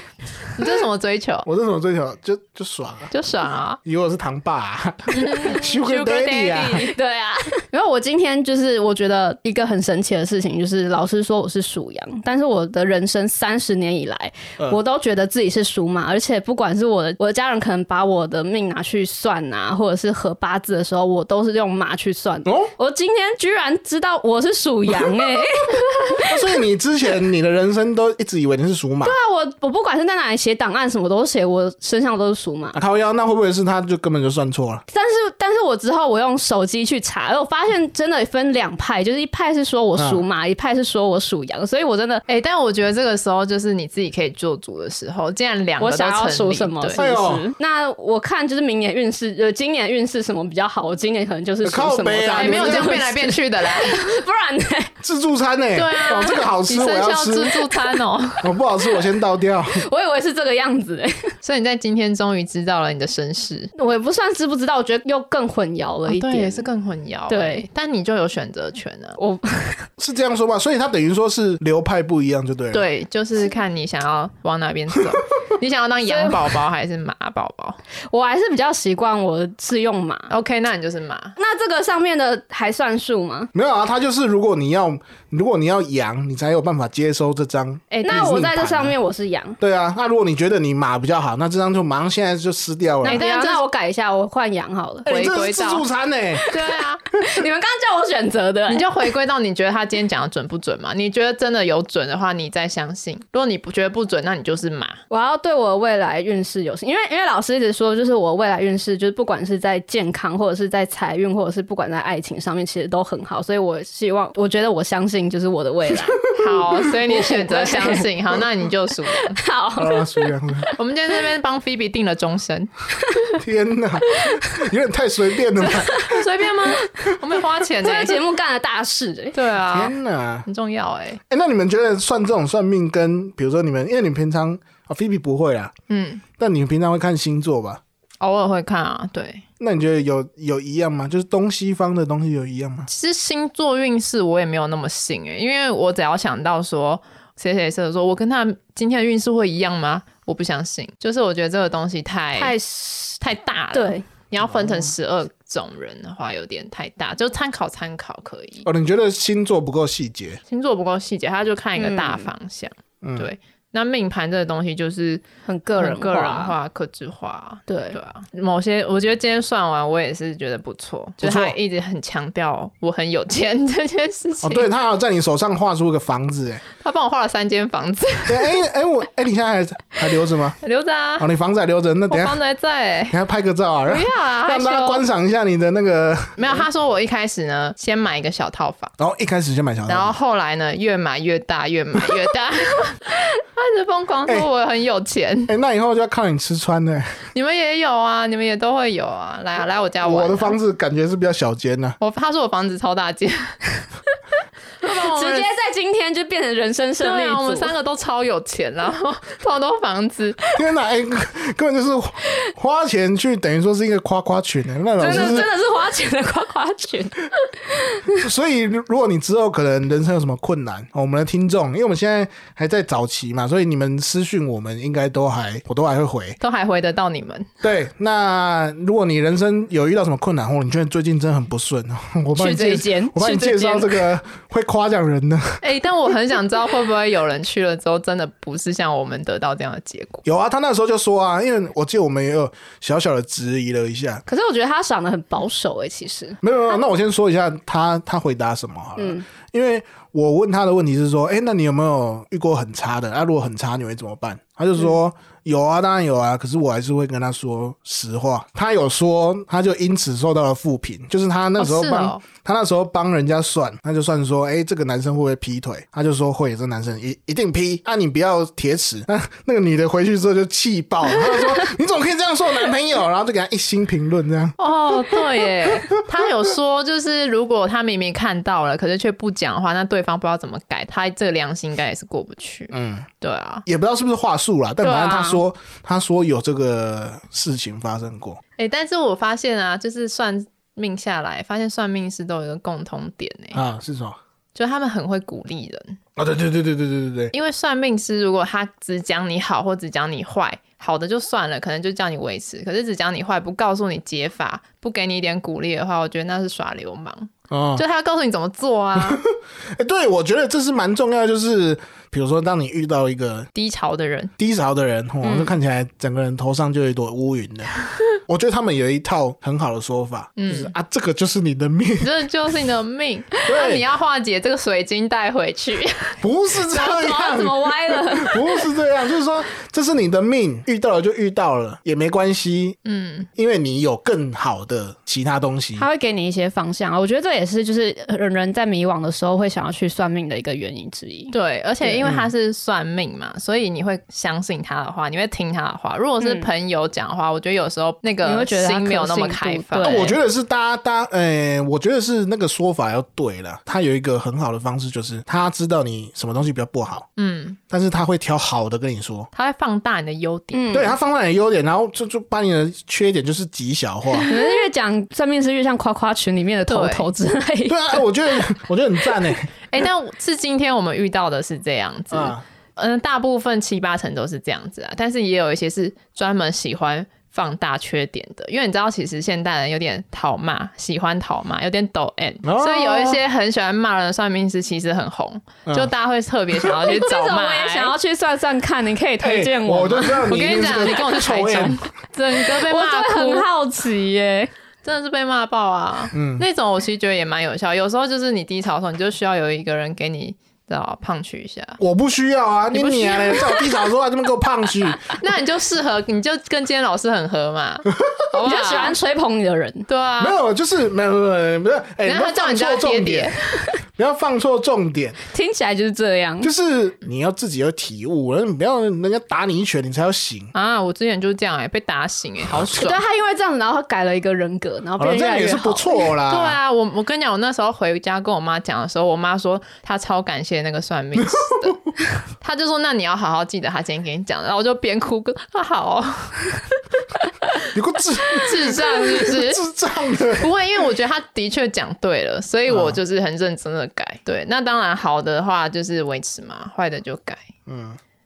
你这是什么追求？我这怎么追求？就就爽啊！就 爽啊以为我是堂爸、 啊、，Sugar ，Sugar Daddy 啊， Daddy，对啊， 然后我今天就是我觉得一个很神奇的事情，就是老师说我是属羊，但是我的人生三十年以来，嗯我都觉得自己是属马，而且不管是我的我的家人可能把我的命拿去算啊，或者是合八字的时候，我都是用马去算的。哦，我今天居然知道我是属羊哎、那所以你之前你的人生都一直以为你是属马， 啊那我我不管是在哪里写档案什么，都写我身上都是属马。啊靠腰，那会不会是他就根本就算错了？但是，但是我之后我用手机去查，然后我发现真的分两派，就是一派是说我嗯属马，一派是说我属羊，所以我真的哎、但我觉得这个时候就是你自己可以做主的时候，既然两个我都想要成属立，什么，对是不哎是？呦那我看就是明年运势，呃，今年运势什么比较好，我今年可能就是属靠什么北啊这哎、样你没有们这这样个变来变去 的啦。不然呢？ 自助餐呢、对啊，哦，这个好吃，你我生要肖吃自，助餐哦。 哦不好吃，我先倒掉。 我以为是这个样子、欸，所以你在今天终于知道了你的身世，我也不算知不知道，我觉得又更混淆哦了一哦对，也点。是更混淆。欸对，但你就有选择权啊。我 是这样说吧，所以他等于说是流派不一样，就对了。，对，就是看你想要往哪边走，你想要当羊宝宝还是马宝宝我还是比较习惯我是用马。 ？OK，那你就是马。那这个上面的还算数吗？没有啊，他就是如果你要如果你要羊，你才有办法接收这张。哎、那我在你这是马上面我是羊，对啊，那如果你觉得你马比较好，那这张就马上现在就撕掉了。那哎不要但这那我改一下，我换羊好了。 哎你回这归是自到助餐呢、 对啊，你们刚刚叫我选择的、你欸，就回归到你觉得他今天讲的准不准嘛？你觉得真的有准的话，你再相信；如果你不觉得不准，那你就是马。我要对我未来运势有信，因为因为老师一直说，就是我未来运势，就是不管是在健康，或者是在财运，或者是不管在爱情上面，其实都很好，所以我希望，我觉得我相信就是我的 未来。 好，所以你选择相信。好，那你就输了。好，好啦，属羊了。我们今天这边帮菲比定了终身，天哪， 有点太随便 了吧？随便吗？我们有花钱呢、这个节目干了大事、欸，对啊，天哪！很重要哎、哎、那你们觉得算这种算命跟，比如说你们，因为你们平常啊，菲比不会啦，嗯，但你们平常会看星座吧？偶尔会看啊，对。那你觉得有有一样吗？就是东西方的东西有一样吗？其实星座运势我也没有那么信诶、因为我只要想到说谁谁谁说我跟他今天的运势会一样吗？我不相信，就是我觉得这个东西太太太大了。，对，你要分成十二种人的话，有点太大，就参考参考可以。哦，你觉得星座不够细节？星座不够细节，他就看一个大方向。嗯，对那命盘这个东西就是很个人很个人，化、克制化。对对啊，某些我觉得今天算完，我也是觉得不错，不错就是他一直很强调我很有钱这件事情。哦，对，他要在你手上画出一个房子，哎，他帮我画了三间房子，对，哎哎，我哎，你现在还还留着吗？ 留着啊，哦，你房子还留着，那我等一下房子还在、 欸等。一下拍个照啊，不让要啊，害让大家羞。观赏一下你的那 个。没有，他说我一开始呢，先买一个小套房，然后一开始就买小套然后房，后来呢，越买越大，越买越 大。他一直疯狂说我很有钱，哎，那以后就要靠你吃穿呢。你们也有啊，你们也都会有啊。来啊，来我家玩啊、我的房子感觉是比较小间呐， 我他说我房子超大 间，直接在今天就变成人生对胜利啊，我们组。三个都超有钱，然后 超多房子，天哪，哎，根本就是花钱去，等于说是一个夸夸群哎。那老真的师真的是花钱的夸夸群，所以，如如果你之后可能人生有什么困难，哦我们的听众，因为我们现在还在早期嘛，所以你们私讯我们应该都还，我都还会回。都还回得到 你们。对，那如果你人生有遇到什么困难，或者你觉得最近真的很不顺，我帮你去这一介间，我帮你去这介间绍这个会夸奖人的。哎、但我很想知道会不会有人去了之后，真的不是像我们得到这样的结果。有啊，他那时候就说啊，因为我记得我们也有小小的质疑了一下。可是我觉得他想的很保守哎、其实没有没有，那我先说一下他他回答什么好了，嗯因为我问他的问题是说，哎、那你有没有遇过很差的？那、啊如果很差，你会怎么办？他就说、嗯有啊，当然有啊，可是我还是会跟他说实话。他有说，他就因此受到了负评，就是他那时候哦是帮、哦他那时候帮人家算，他就算说，哎、这个男生会不会劈腿？他就说会，这男生一一定劈。啊，你不要铁齿。那那个女的回去之后就气爆，她就说你怎么可以这样说我男朋友？然后就给他一星评论这样。哦，对耶，他有说，就是如果他明明看到了，可是却不讲的话，那对方不知道怎么改，他这个良心应该也是过不去。嗯，对啊，也不知道是不是话术啦，但对啊反正他说、他说有这个事情发生过，哎、但是我发现啊，就是算命下来，发现算命师都有一个共通点呢、啊，是什么？就他们很会鼓励人。啊，对对对对对对对对，因为算命师如果他只讲你好或只讲你坏，好的就算了，可能就叫你维持；可是只讲你坏，不告诉你解法，不给你一点鼓励的话，我觉得那是耍流氓。啊，就他要告诉你怎么做啊， 哎对我觉得这是蛮重要的，就是比如说当你遇到一个低潮的人，低潮的人，哦，嗯就看起来整个人头上就有一朵乌云 的，我觉得他们有一套很好的说法，嗯就是啊，这个就是你的 命，这就是你的命。那对，你要化解这个水晶带回去， 不是这哇， 样。怎么歪了？ 不是这样，就是说这是你的命，遇到了就遇到了，也没关系，嗯，因为你有更好的其他东西。他会给你一些方向啊，我觉得这也是就是人人在迷惘的时候会想要去算命的一个原因之一。对，而且嗯因为他是算命嘛，所以你会相信他的话，你会听他的话。如果是朋友讲的话，我觉得有时候嗯那你个会觉得他心没有那么可信开度放。对啊我觉得是大家，大家，诶、我觉得是那个说法要对了。他有一个很好的方式，就是他知道你什么东西比较不好，嗯，但是他会挑好的跟你说。他会放大你的优嗯，点。对他放大你的优点，然后就就把你的缺点就是极小化。可是越讲算命是越像夸夸群里面的头头之类 对 的。啊，我觉得我觉得很赞诶、哎、但是今天我们遇到的是这样子，嗯、啊，大部分七八成都是这样子啊，但是也有一些是专门喜欢放大缺点的，因为你知道，其实现代人有点讨骂，喜欢讨骂，有点抖 N，、哦所以有一些很喜欢骂人的算命师其实很红，嗯就大家会特别想要去 找这种骂、哎我也想要去算算看，你可以推荐诶 我我吗？就知道我你一跟你定是讲，个欸你跟我去台丑 M 中，整个被我骂真的哭很。好奇耶、真的是被骂爆啊！嗯，那种我其实觉得也蛮有效。有时候就是你低潮的时候，你就需要有一个人给你，知道胖去一下。我不需要啊，你不需你要啊嘞，在我低潮的时候还这么给我胖去，那你就适合，你就跟今天老师很合嘛，好 不好你就喜欢吹捧你的人，对啊没，有，就是没有没有没有，哎，然不后要他叫放你错家爹重爹点，，不要放错重点，听起来就是这样。就是你要自己有体悟，然后你不要人家打你一拳，你才要醒。啊！我之前就是这样哎、被打醒哎、好爽对。他因为这样，子，然后改了一个人格，然后好了，哦变这得越样来也越是不好。错啦。对，啊，我我跟你讲，我那时候回家跟我妈讲的时候，我妈说她超感谢那个算命师 的，她就说那你要好好记得她今天给你讲的，然后我就边哭跟啊好哦、有个智智障是不是？智障的。不会，因为我觉得他的确讲对了，所以我就是很认真的改。对，那当然好的话就是维持嘛，坏的就改。嗯，